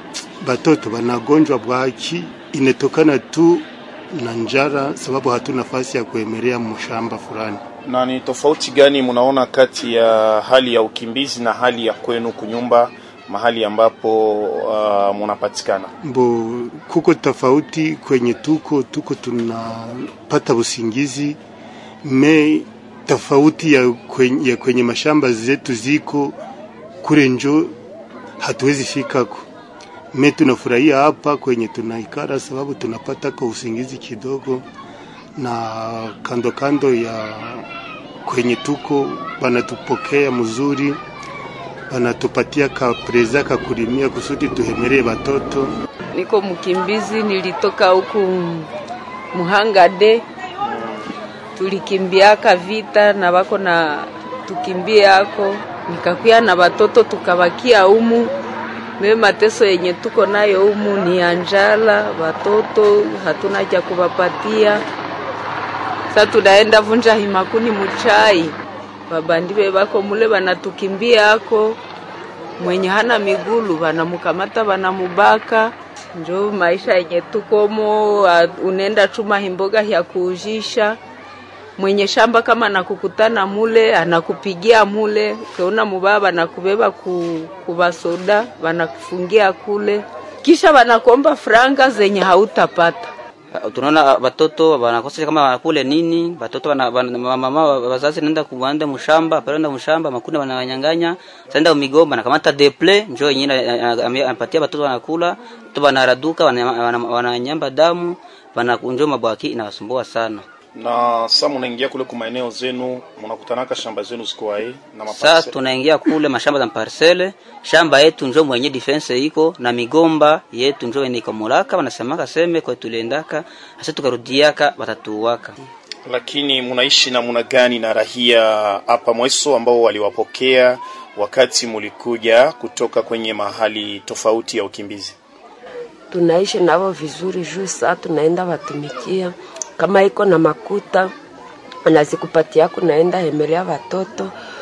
batoto banagonjwa bwaki inetokana tu na njara sababu hatuna nafasi ya kuemelea mshamba fulani. Na ni tofauti gani munaona kati ya hali ya ukimbizi na hali ya kwenu kunyumba mahali ambapo uh, munapatikana? mbo kuko tofauti kwenye tuko tuko tunapata usingizi me tofauti ya kwenye, ya kwenye mashamba zetu ziko kule njo hatuwezi fikako. Me tunafurahia hapa kwenye tunaikara, sababu tunapata ka usingizi kidogo, na kando kando ya kwenye tuko banatupokea mzuri, banatupatia kapreza preza ka kulimia kusudi tuhemelee watoto. Niko mkimbizi, nilitoka huku Muhangade, tulikimbiaka vita na wako na tukimbie ako, nikakuya na watoto tukabakia humu. Mimi mateso yenye tuko nayo humu ni anjala, njala, watoto hatuna cha kuwapatia. Sasa tunaenda vunja himakuni muchai, babandibe bako mule banatukimbia ako, mwenye hana migulu banamukamata banamubaka njo maisha yenye tukomo. unenda chuma himboga ya kuujisha mwenye shamba kama nakukutana mule anakupigia mule, ukiona mubaba banakubeba ku, kubasoda banakufungia kule, kisha banakuomba franga zenye hautapata. Tunaona watoto wanakosa kama wanakule nini, watoto wana, mama wazazi naenda kuanda mshamba pale mshamba makunda wanawanyang'anya, saenda migomba na kamata deple njoo yenyewe anapatia watoto wanakula, watoto wanaraduka wananyamba damu wanakunjoma bwaki, inawasumbua sana. Na sa munaingia kule kumaeneo zenu mnakutanaka shamba zenu zikuwae na Sasa tunaingia kule mashamba za parcele, shamba yetu njo mwenye defense iko na migomba yetu njo yenye iko mulaka, wanasemaka seme kwa tuliendaka, sasa tukarudiaka watatuwaka. lakini munaishi namna gani na rahia hapa Mweso ambao waliwapokea wakati mulikuja kutoka kwenye mahali tofauti ya ukimbizi? tunaishi navo vizuri juu saa tunaenda watumikia kama iko na makuta anazikupatia naenda hemelea watoto